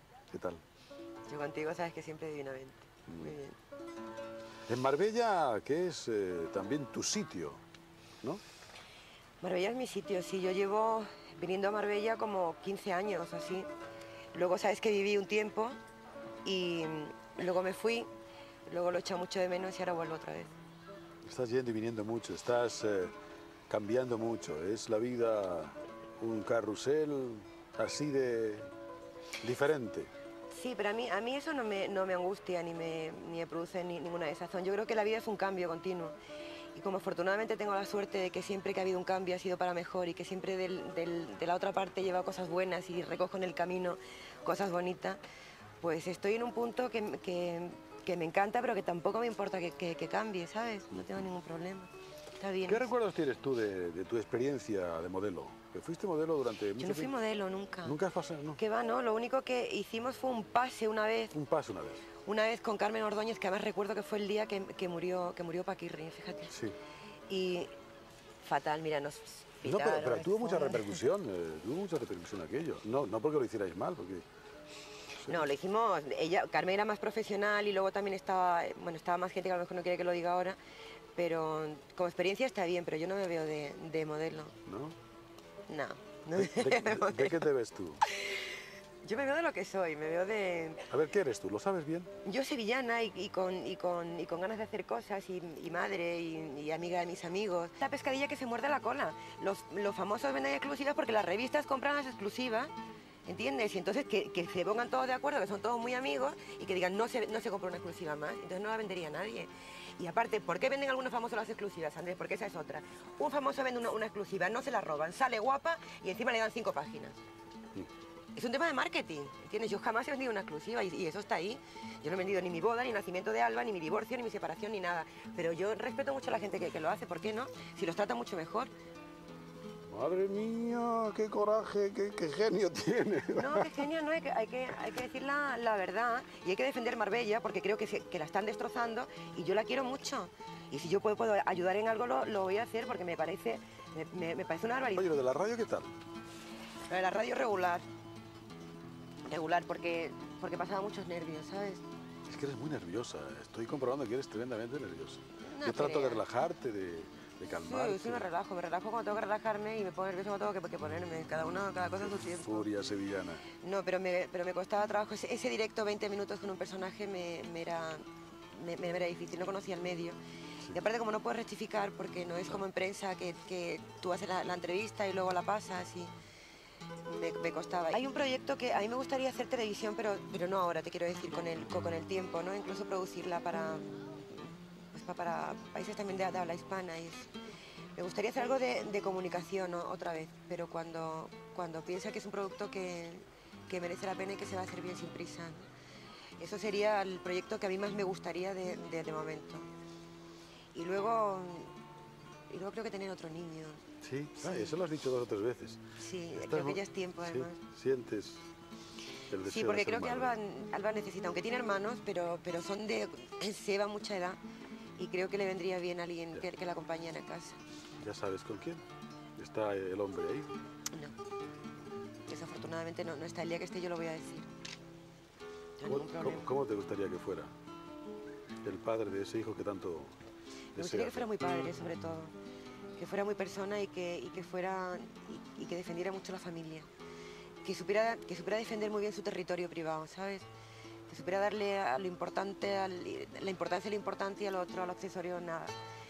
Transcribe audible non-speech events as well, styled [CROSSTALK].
¿qué tal? Yo contigo sabes que siempre divinamente. Mm. Muy bien. En Marbella, que es eh, también tu sitio, ¿no? Marbella es mi sitio, sí. Yo llevo viniendo a Marbella como 15 años, así. Luego sabes que viví un tiempo y luego me fui, luego lo he echado mucho de menos y ahora vuelvo otra vez. Estás yendo y viniendo mucho, estás eh, cambiando mucho. Es la vida un carrusel así de diferente. Sí, pero a mí, a mí eso no me, no me angustia ni me, ni me produce ni- ninguna desazón. Yo creo que la vida es un cambio continuo. Y como afortunadamente tengo la suerte de que siempre que ha habido un cambio ha sido para mejor y que siempre del- del- de la otra parte lleva cosas buenas y recojo en el camino cosas bonitas, pues estoy en un punto que, que- que me encanta, pero que tampoco me importa que, que- que cambie, ¿sabes? No tengo ningún problema. Está bien. ¿Qué recuerdos tienes tú de, de tu experiencia de modelo? Que fuiste modelo durante mucho Yo no fui tiempo. modelo nunca. ¿Nunca has pasado? No. ¿Qué va, no? Lo único que hicimos fue un pase una vez Un paso una vez. Una vez con Carmen Ordóñez, que además recuerdo que fue el día que, que murió, que murió Paquirri, fíjate. Sí. Y fatal, mira, nos No, pero, tuvo mucha repercusión, eh, tuvo mucha repercusión aquello. No, no porque lo hicierais mal, porque... No, lo hicimos, ella, Carmen era más profesional y luego también estaba, bueno, estaba más gente que a lo mejor no quiere que lo diga ahora, pero como experiencia está bien, pero yo no me veo de, de modelo, ¿no? no. no ¿De, de- qué te ves tú? Yo me veo de lo que soy, me veo de... A ver, ¿qué eres tú? ¿Lo sabes bien? Yo sevillana y, y con, y, con, y con ganas de hacer cosas y, madre y, y amiga de mis amigos. La pescadilla que se muerde la cola. Los, los famosos venden exclusivas porque las revistas compran las exclusivas, ¿entiendes? Y entonces que, que se pongan todos de acuerdo, que son todos muy amigos y que digan no se, no se compra una exclusiva más. Entonces no la vendería nadie. Y aparte, ¿por qué venden algunos famosos las exclusivas, Andrés? Porque esa es otra. Un famoso vende una, una exclusiva, no se la roban, sale guapa y encima le dan cinco páginas. Es un tema de marketing, ¿entiendes? Yo jamás he vendido una exclusiva y, y eso está ahí. Yo no he vendido ni mi boda, ni el nacimiento de Alba, ni mi divorcio, ni mi separación, ni nada. Pero yo respeto mucho a la gente que, que lo hace, ¿por qué no? Si los trata mucho mejor. Madre mía, qué coraje, qué, qué genio [LAUGHS] tiene. No, qué genial, no, hay que, hay que, hay que decir la, la verdad y hay que defender Marbella porque creo que, se- que la están destrozando y yo la quiero mucho. Y si yo puedo, puedo ayudar en algo, lo, lo voy a hacer porque me parece, me, me- me parece una barbaridad. Oye, lo de la radio, ¿qué tal? Lo de la radio regular. Regular, porque, porque pasaba muchos nervios, ¿sabes? Es que eres muy nerviosa. Estoy comprobando que eres tremendamente nerviosa. No Yo trato de relajarte, de, de. Sí, sí me relajo, me relajo cuando tengo que relajarme y me pongo nervioso cuando tengo que, que ponerme. Cada uno, cada cosa a su tiempo. Furia sevillana. No, pero me, pero me costaba trabajo. Ese, ese directo 20 minutos con un personaje me, me era, me, me era difícil, no conocía el medio. Y aparte como no puedes rectificar, porque no es como en prensa que, que tú haces la, la entrevista y luego la pasas y me, me costaba. Hay un proyecto que a mí me gustaría hacer televisión, pero, pero no ahora, te quiero decir, con el, con el tiempo, ¿no? Incluso producirla para, pa- para países también de, de habla hispana. Y es- me gustaría hacer algo de, de comunicación ¿no? otra vez, pero cuando, cuando piensa que es un producto que, que merece la pena y que se va a hacer bien sin prisa. ¿no? Eso sería el proyecto que a mí más me gustaría de, de, de momento. Y luego, y luego creo que tener otro niño. Sí, Ah, eso lo has dicho dos o tres veces. Sí, Estás creo que ya es tiempo sí, además. sientes el deseo Sí, de porque ser creo que madre. Alba, Alba necesita, aunque tiene hermanos, pero, pero son de, se va mucha edad y creo que le vendría bien a alguien que, que la acompañara a casa. Ya sabes con quién. Está el hombre ahí. No, desafortunadamente no, no está el día que esté yo lo voy a decir. No ¿Cómo, te gustaría que fuera el padre de ese hijo que tanto Me gustaría que fuera muy padre, sobre todo. Que fuera muy persona y que, y que fuera y, y que defendiera mucho la familia. Que supiera, que supiera defender muy bien su territorio privado, ¿sabes? Que supiera darle a lo importante, al- la importancia a lo importante y a lo otro, a lo accesorio, nada.